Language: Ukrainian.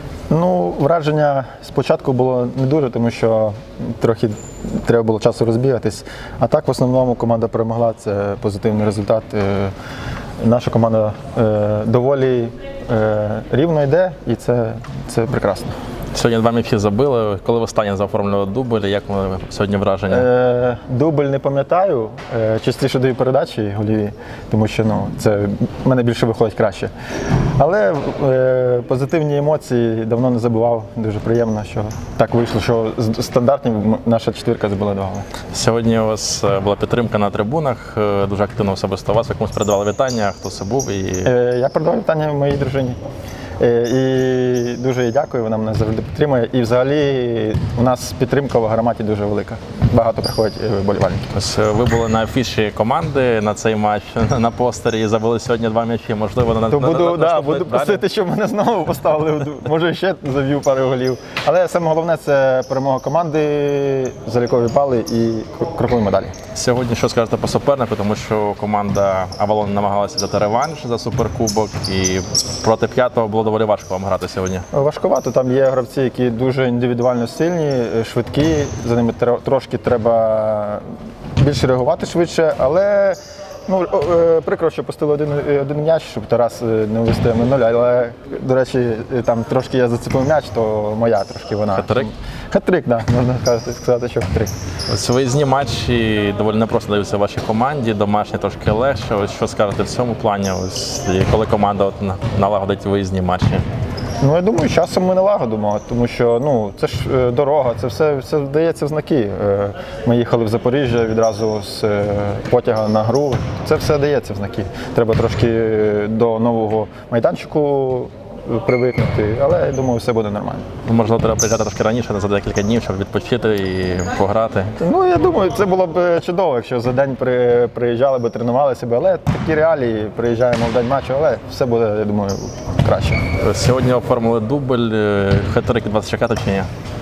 Ну, враження спочатку було не дуже, тому що трохи треба було часу розбігатись. А так, в основному, команда перемогла. Це позитивний результат. Е, Наша команда е, доволі е, рівно йде, і це, це прекрасно. Сьогодні два м'ячі забили. Коли ви останнє заоформлювали дубль, як сьогодні враження? Е, дубль не пам'ятаю, е, частіше даю передачі голіві, тому що ну, це в мене більше виходить краще. Але е, позитивні емоції давно не забував. Дуже приємно, що так вийшло, що з стандартів наша четвірка забила два голи. Сьогодні у вас е, була підтримка на трибунах, е, дуже активно особисто вас. Ви комусь передавали вітання, хто це був і Е, я передавав вітання моїй дружині. Е, І дуже їй дякую, вона мене завжди підтримує. І взагалі у нас підтримка в гарматі дуже велика. Багато приходять е, вболівальників. ось е, ви були на афіші команди на цей матч на постері і забили сьогодні два м'ячі. Можливо, на То на- буду, на- да, буду просити, щоб мене знову поставили. Може, ще заб'ю пару голів. Але саме головне це перемога команди, залікові бали і кр- крокові медалі. Сьогодні що скажете по супернику, тому що команда Авалон намагалася взяти реванш за суперкубок, і проти п'ятого було доволі важко вам грати сьогодні. Важкувато. Там є гравці, які дуже індивідуально сильні, швидкі. За ними трошки треба більше реагувати швидше, але. Ну, е, прикро, що пустили один, е, один м'яч, щоб Тарас е, не вистояв на нуль. Але, до речі, там трошки я зацепив м'яч, то моя трошки вона. Хет-трик? Хет-трик, так, можна сказати, що хет-трик. Ось виїзні матчі доволі непросто даються вашій команді, домашні трошки легше. Ось що скажете в цьому плані? Ось коли команда от налагодить виїзні матчі. Ну, я думаю, часом ми налагодимо, тому що ну, це ж е, дорога, це все, все вдається в знаки. Е, Ми їхали в Запоріжжя відразу з е, потяга на гру. Це все дається в знаки. Треба трошки до нового майданчику привикнути, але я думаю, все буде нормально. Можливо, треба приїжджати трошки раніше, за декілька днів, щоб відпочити і пограти. Ну, я думаю, це було б е, чудово, якщо за день при, приїжджали би, тренувалися б, але такі реалії, приїжджаємо в день матчу, але все буде, я думаю, краще. Сьогодні оформили дубль, е, від вас чекати чи ні?